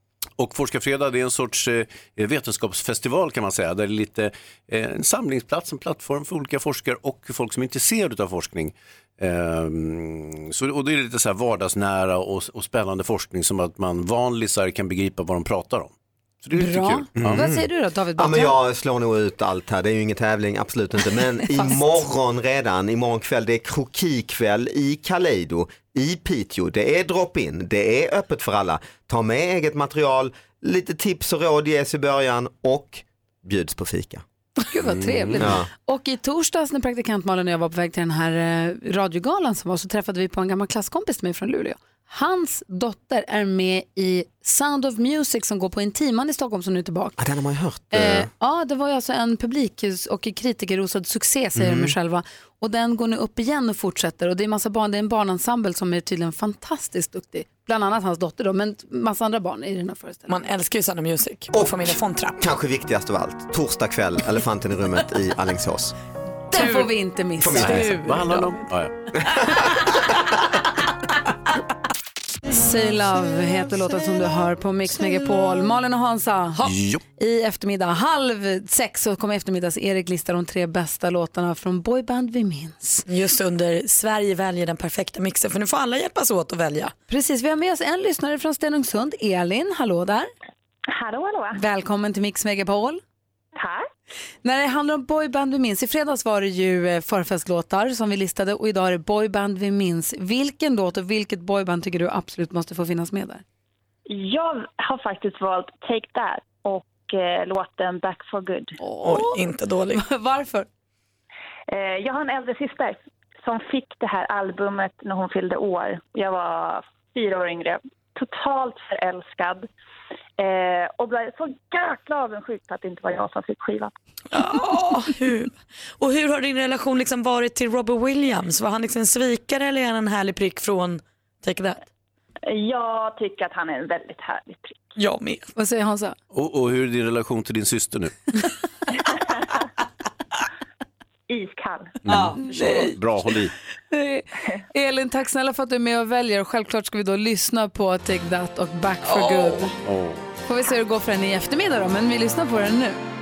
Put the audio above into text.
Och Forskarfredag det är en sorts eh, vetenskapsfestival kan man säga. Där det är lite eh, en samlingsplats, en plattform för olika forskare och folk som är intresserade av forskning. Ehm, så, och det är lite så här vardagsnära och, och spännande forskning som att man vanlisar kan begripa vad de pratar om. Så det är lite Bra. kul. Mm. Ja. Vad säger du då David? Ja, men Batra? jag slår nog ut allt här, det är ju ingen tävling, absolut inte. Men imorgon redan, imorgon kväll, det är krokikväll i Kaleido, i Piteå. Det är drop-in, det är öppet för alla. Ta med eget material, lite tips och råd ges i början och bjuds på fika. Gud vad trevligt. Mm. Ja. Och i torsdags när praktikant Malin och jag var på väg till den här eh, radiogalan som var så träffade vi på en gammal klasskompis till mig från Luleå. Hans dotter är med i Sound of Music som går på Intiman i Stockholm som nu är tillbaka. Ja, den har man ju hört. Eh, ja, det var ju alltså en publik och kritikerrosad succé säger Mm. de ju själva. Och den går nu upp igen och fortsätter. Och det är, massa barn, det är en barnensemble som är tydligen fantastiskt duktig. Bland annat hans dotter då, men massa andra barn i den här föreställningen. Man älskar ju Sound of Music och familjen Fontra. Kanske viktigast av allt, torsdag kväll, Elefanten i rummet i Alingsås. Den får vi inte missa. Nej. Tur. Vad handlar det om? Ja, ja. Say Love heter låten som du hör på Mix Megapol. Malin och Hansa, hopp. Jo. i eftermiddag halv sex så kommer eftermiddags-Erik lista de tre bästa låtarna från boyband vi minns. Just under Sverige väljer den perfekta mixen för nu får alla hjälpas åt att välja. Precis, vi har med oss en lyssnare från Stenungsund, Elin. Hallå där. Hallå, hallå. Välkommen till Mix Megapol. Tack. När det handlar om boyband vi minns, i fredags var det ju eh, förfestlåtar som vi listade och idag är det boyband vi minns. Vilken låt och vilket boyband tycker du absolut måste få finnas med där? Jag har faktiskt valt Take That och eh, låten Back for Good. Oj, inte dålig. Varför? Eh, jag har en äldre syster som fick det här albumet när hon fyllde år. Jag var fyra år yngre. Totalt förälskad. Eh, och blev så jäkla avundsjuk på att det inte var jag som fick skivan. Åh, hur? Och hur har din relation liksom varit till Robert Williams? Var han liksom en svikare eller är han en härlig prick från Take That? Jag tycker att han är en väldigt härlig prick. Jag med. Vad säger Hansa? Och, och hur är din relation till din syster nu? Iskall. Mm. Bra, håll i. Mm. Eh, Elin, tack snälla för att du är med och väljer. Och Självklart ska vi då lyssna på Take That och Back for Good. Får vi se hur det går för henne i eftermiddag då, men vi lyssnar på den nu.